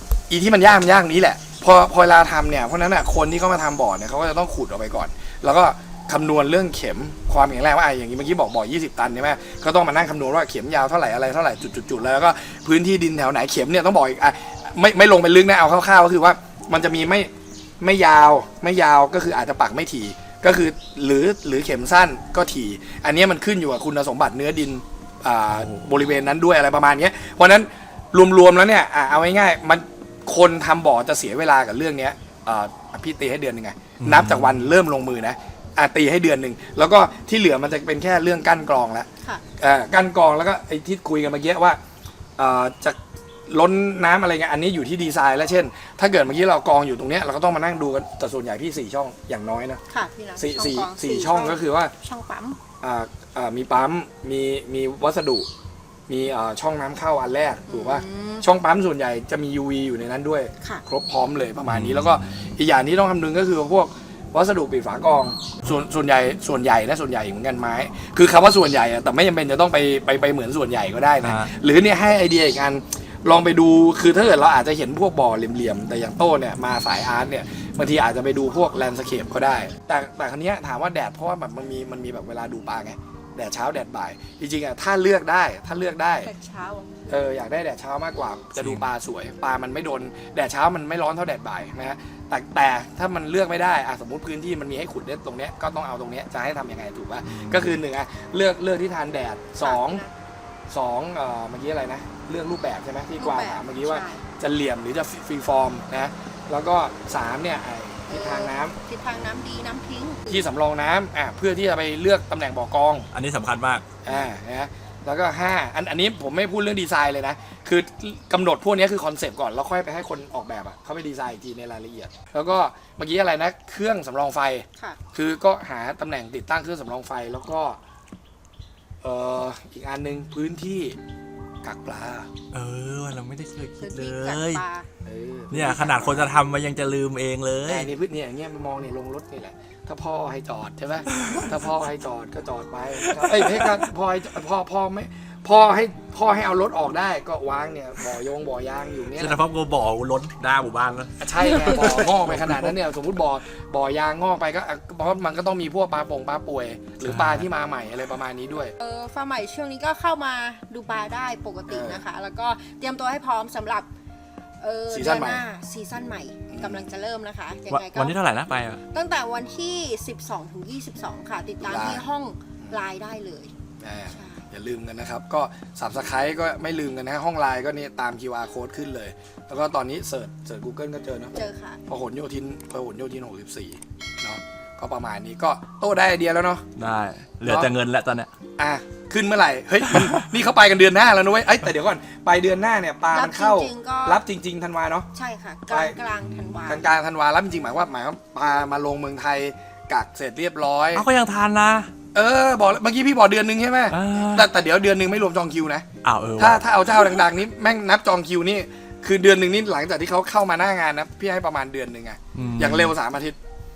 อีที่มันยากมันยากนี้แหละ พอพอเวลาทำเนี่ยเพราะฉะนั้นอะคนที่เขามาทำบ่อเนี่ยเขาก็จะต้องขุดออกไปก่อน แล้วก็ คำนวณเรื่องเข็มความแข็งแรงว่าไอ้อย่างนี้เมื่อกี้บอกบ่อ20 ตันใช่ไหมก็ต้องมานั่งคำนวณว่าเข็มยาวเท่าไหร่อะไรเท่าไหร่จุดๆแล้วก็พื้นที่ดินแถวไหนเข็มเนี่ยต้องบอกอีกอะไม่ไม่ลงไปลึกนะเอาคร่าวๆก็คือว่ามันจะมีไม่ไม่ยาวไม่ยาวก็คืออาจจะปักไม่ถี่ก็คือหรือหรือเข็มสั้นก็ถี่ อันนี้มันขึ้นอยู่กับคุณสมบัติเนื้อดินอ่าบริเวณนั้นด้วยอะไรประมาณนี้เพราะนั้นรวมๆแล้วเนี่ยอะเอาง่ายๆมันคนทำบ่อจะเสียเวลากับเรื่องเนี้ยอ่าพี่ตีให้เดือนหนึ่งไงนับจากวันเริ่มลงมือนะ อะตีให้เดือนหนึ่งแล้วก็ที่เหลือมันจะเป็นแค่เรื่องกั้นกรองแล้วค่ะเอ่อกั้นกรองแล้วก็ไอ้ที่คุยกันเมื่อกี้ว่าเอ่อจะล้นน้ำอะไรเงี้ยอันนี้อยู่ที่ดีไซน์แล้วเช่น ถ้าเกิดเมื่อกี้เรากองอยู่ตรงเนี้ยเราก็ต้องมานั่งดูกันแต่ส่วนใหญ่พี่สี่ช่องอย่างน้อยนะค่ะพี่นัทสี่ช่องสี่กรองสี่ช่องก็คือว่าช่องปั๊มอ่าอ่ามีปั๊มมีมีวัสดุ มีอ่าช่องน้ำเข้าอันแรกถูกป่ะอืม ช่องปั๊มส่วนใหญ่จะมี UV อยู่ในนั้นด้วย ค่ะ ครบพร้อมเลยประมาณนี้แล้วก็อีกอย่างที่ต้องคำนึงก็คือพวก วัสดุปิดฝากรองส่วนส่วนใหญ่ส่วนใหญ่นะส่วนใหญ่เหมือนกันไม้ คือคำว่าส่วนใหญ่อะแต่ไม่จำเป็นจะต้องไปไปไปเหมือนส่วนใหญ่ก็ได้นะอ่าหรือเนี่ยให้ไอเดียอีกอันลองไปดูคือถ้าเกิดเราอาจจะเห็นพวกบ่อเหลี่ยมๆแต่อย่างโต้เนี่ยมาสายอาร์ตเนี่ยบางทีอาจจะไปดูพวกแลนด์สเคปก็ได้ แต่แต่ครั้นี้ยถามว่าแดดเพราะว่าแบบมันมีมันมีแบบเวลาดูปลาไง แดดเช้าแดดบ่าย จริงๆอะถ้าเลือกได้ถ้าเลือกได้แต่เช้าอะเอออยากได้แดดเช้ามากกว่าจะดูปลาสวยปลามันไม่โดนแดดเช้ามันไม่ร้อนเท่าแดดบ่ายนะฮะแต่แต่ถ้ามันเลือกไม่ได้อะสมมติพื้นที่มันมีให้ขุดได้ตรงเนี้ยก็ต้องเอาตรงเนี้ยจะให้ทำยังไงถูกป่ะก็คือหนึ่งอะเลือกเลือกที่ทานแดดสองสองเอ่อเมื่อกี้อะไรนะเรื่องรูปแบบใช่ไหมที่กวางถามเมื่อกี้ว่าใช่จะเหลี่ยมหรือจะฟรีฟอร์มนะแล้วก็สามเนี่ยไอ้ ทิศทางน้ำทิศทางน้ำดีน้ำทิ้ง ที่สำรองน้ำอะเพื่อที่จะไปเลือกตำแหน่งบ่อกองอันนี้สำคัญมาก อ่านะแล้วก็5อันอันนี้ผมไม่พูดเรื่องดีไซน์เลยนะ คือกำหนดพวกนี้คือคอนเซปต์ก่อน แล้วค่อยไปให้คนออกแบบอะเขาไปดีไซน์อีกทีในรายละเอียด แล้วก็เมื่อกี้อะไรนะ เครื่องสำรองไฟ ค่ะ คือก็หาตำแหน่งติดตั้งเครื่องสำรองไฟแล้วก็เอ่ออีกอันหนึ่งพื้นที่ กักปลา เออเราไม่ได้เคยคิพื้ดนเลที่กักย ปลาเออเนี่ยขนาดคนจะทำมายังจะลืมเองเลย แต่นี่พื้นเนี่ยอย่างเงี้ยมองเนี่ยลงรถนี่แหละ ถ้าพ่อให้จอดใช่ไหมถ้าพ่อให้จอดก็จอดไปเอ้ยให้ก็พ่อให้พ่อพ่อไม่ พ่อให้พ่อให้เอารถออกได้ก็วางเนี่ยบ่อยงบ่อยางอยู่เนี่ยใช่ไหมเพราะกูบอกกูล้นหน้าหมู่บ้านแล้ว ใช่ไงบ่องอกไปขนาดนั้นเนี่ยสมมติบ่อบ่อยางงอกไปก็อะเพราะมันก็ต้องมีพวกปลาปงปลาป่วย หรือปลาที่มาใหม่อะไรประมาณนี้ด้วย เออฟาร์มใหม่ช่วงนี้ก็เข้ามาดูปลาได้ปกตินะคะ แล้วก็เตรียมตัวให้พร้อมสำหรับเออซีซั่นใหม่ เดือน้าซีซั่นใหม่กำลังจะเริ่มนะคะยังวันไงก็วันที่เท่าไหร่นะไปอะตั้งแต่วันที่ 12 ถึง 22 ค่ะ ติดตามที่ห้องไลน์ได้เลย อ่าใช่ อย่าลืมกันนะครับ ก็สับสไครก็ไม่ลืมกันนะห้องไลน์ก็นี่ตาม QR code ขึ้นเลย แล้วก็ตอนนี้เสิร์ชเสิร์ช Google ก็เจอเนอะเจอค่ะ พหลโยธินพหลโยธิน 64 เนาะก็ประมาณนี้ก็โต้ได้ไอเดียแล้วเนาะ ได้เหลือแต่เงินแล้วตอนเนี้ย อะ ขึ้นเมื่อไหร่ เฮ้ยมันนี่เขาไปกันเดือนหน้าแล้วนะเว้ยเอ้ยแต่เดี๋ยวก่อน ไปเดือนหน้าเนี่ยปลา รัมับนเข้า จริงๆก็ รับจริง ๆ ธันวาเนาะ ใช่ค่ะกไปลางกลางธันวากลางกลางๆธันวารับจริงๆหมายว่าหมายว่าปลามาลงเมืองไทยกักเสร็จเรียบร้อย เอาก็ยังทานนะ เออบอกเมื่อกี้พี่บอกเดือนหนึงใช่ไหมอ่า แต่แต่เดี๋ยวเดือนหนึงไม่รวมจองคิวนะ อ้าวเออถ้าว่ะถ้าเอาเจ้าดังๆนี้แม่งนับจองคิวนี่คือเดือนหนึ่งนี่หลังจากที่เขาเข้ามาหน้างานนะพี่ให้ประมาณเดือนหนึ่งอะมอย่างเร็วสามอาทิตย์